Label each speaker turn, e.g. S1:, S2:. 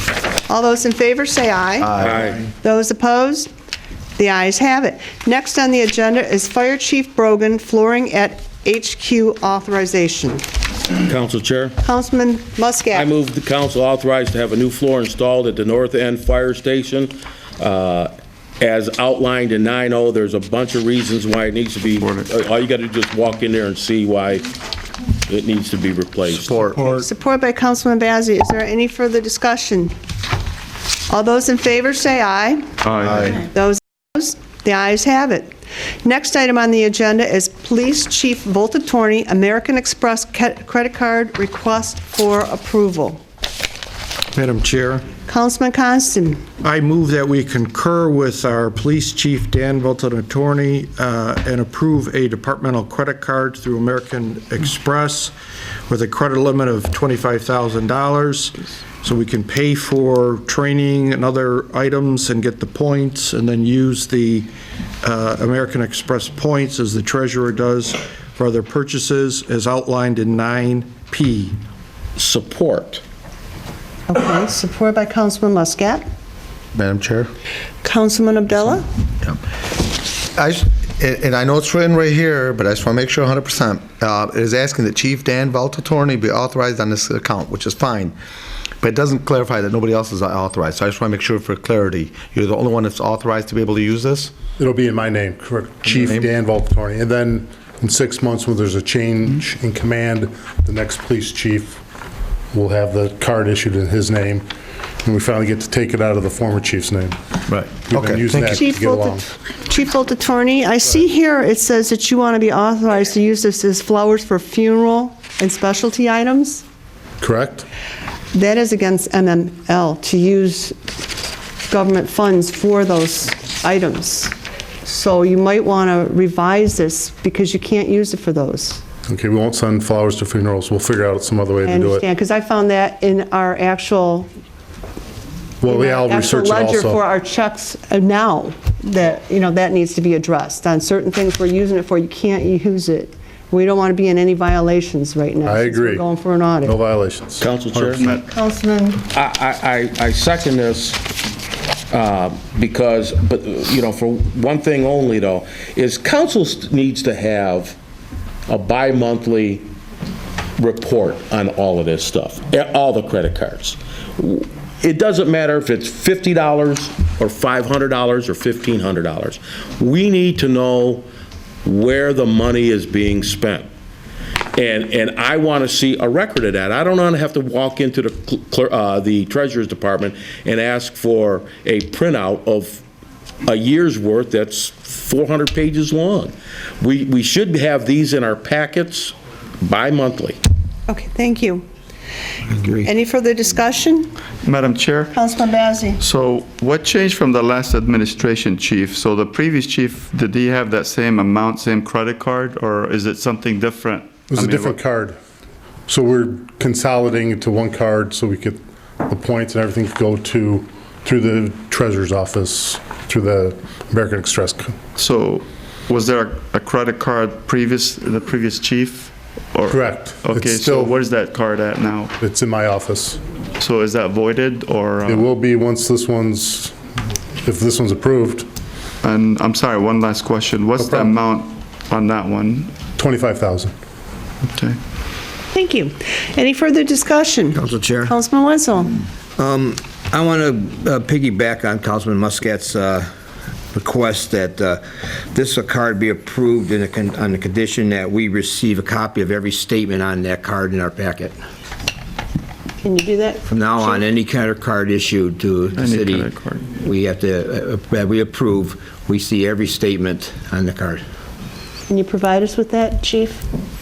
S1: All those in favor, say aye.
S2: Aye.
S1: Those opposed? The ayes have it. Next on the agenda is Fire Chief Brogan flooring at HQ authorization.
S2: Council Chair,
S1: Councilman
S2: I
S1: Muscat.
S2: move the council authorized to have a new floor installed at the North End Fire Station. uh, As outlined in 9-0, there's a bunch of reasons why it needs to be, all you got to do is walk in there and see why it needs to be replaced.
S3: Support.
S1: Support by Councilman Bazey. Is there any further discussion? All those in favor, say aye.
S3: Aye.
S1: Those opposed? The ayes have it. Next item on the agenda is Police Chief Volta Torney, American Express ca- Credit Card Request for Approval.
S4: Madam Chair,
S1: Councilman Coniston.
S4: I move that we concur with our Police Chief Dan Volton Attorney uh, and approve a departmental credit card through American Express with a credit limit of $25,000, so we can pay for training and other items and get the points, and then use the uh, American Express points, as the treasurer does, for other purchases, as outlined in 9P.
S2: Support.
S1: Okay, support by Councilman Muscat.
S3: Madam Chair?
S1: Councilman Abdullah?
S3: I s- And and I know it's written right here, but I just want to make sure 100%. Uh, It is asking that Chief Dan Valtortoni be authorized on this account, which is fine, but it doesn't clarify that nobody else is authorized. So I just want to make sure for clarity, you're the only one that's authorized to be able to use this?
S5: It'll be in my name, correct, Chief
S3: name?
S5: Dan Valtorni. And then in six months, when there's a change
S3: Mm-hmm.
S5: in command, the next police chief will have the card issued in his name, and we finally get to take it out of the former chief's name.
S3: Right.
S5: We've been
S3: Okay,
S5: using
S3: thank
S5: that
S3: you.
S1: Chief
S5: to get along.
S1: Volta- Chief Volta Torney, I see here it says that you want to be authorized to use this as flowers for funeral and specialty items.
S5: Correct?
S1: That is against MML, to use government funds for those items. So you might want to revise this because you can't use it for those.
S5: Okay, we won't send flowers to funerals. We'll figure out some other way
S1: I
S5: to do it.
S1: understand, because I found that in our actual
S5: Well, yeah, I'll
S1: actual
S5: research it
S1: ledger for
S5: also.
S1: our checks uh, now, that, you know, that needs to be addressed. On certain things we're using it for, you can't use it. We don't want to be in any violations right now.
S5: I
S1: since we're
S5: agree.
S1: going for an
S5: No
S1: audit.
S5: violations.
S2: Council Chair?
S1: Councilman?
S2: I, I, I second this uh, because, but, you know, for one thing only though, is council st- needs to have a bi-monthly report on all of this stuff, eh, all the credit cards. It doesn't matter if it's $50 or $500 or $1,500. We need to know where the money is being spent. And, and I want to see a record of that. I don't want to have to walk into the cl- cler- uh, the treasurer's department and ask for a printout of a year's worth that's 400 pages long. We, we should have these in our packets bi-monthly.
S1: Okay, thank you. Any further discussion?
S6: Madam Chair,
S1: Councilman Bazey?
S6: so what changed from the last administration chief? So the previous chief, did he have that same amount, same credit card, or is it something different?
S5: It was
S6: I
S5: a
S6: mean,
S5: different card. So we're consolidating it to one card so we could, the points and everything could go to, through the treasurer's office, through the American Express. c-
S6: So was there a- a credit card previous, the previous chief? or-
S5: Correct.
S6: Okay,
S5: It's
S6: so
S5: still-
S6: where's that card at now?
S5: It's in my office.
S6: So is that voided or?
S5: It
S6: uh,
S5: will be once this one's, if this one's approved,
S6: And I'm sorry, one last question. What's the
S5: problem.
S6: amount on that one?
S5: 25,000.
S6: Okay.
S1: Thank you. Any further discussion?
S7: Council Chair.
S1: Councilman Wenzel?
S7: Um, I want to piggyback on Councilman Muscat's uh, request that uh, this card be approved in a con- on the condition that we receive a copy of every statement on that card in our packet.
S1: Can you do that?
S7: From now on, any credit card issued to the
S6: Any
S7: city,
S6: credit card.
S7: we have to, uh, that we approve, we see every statement on the card.
S1: Can you provide us with that, chief?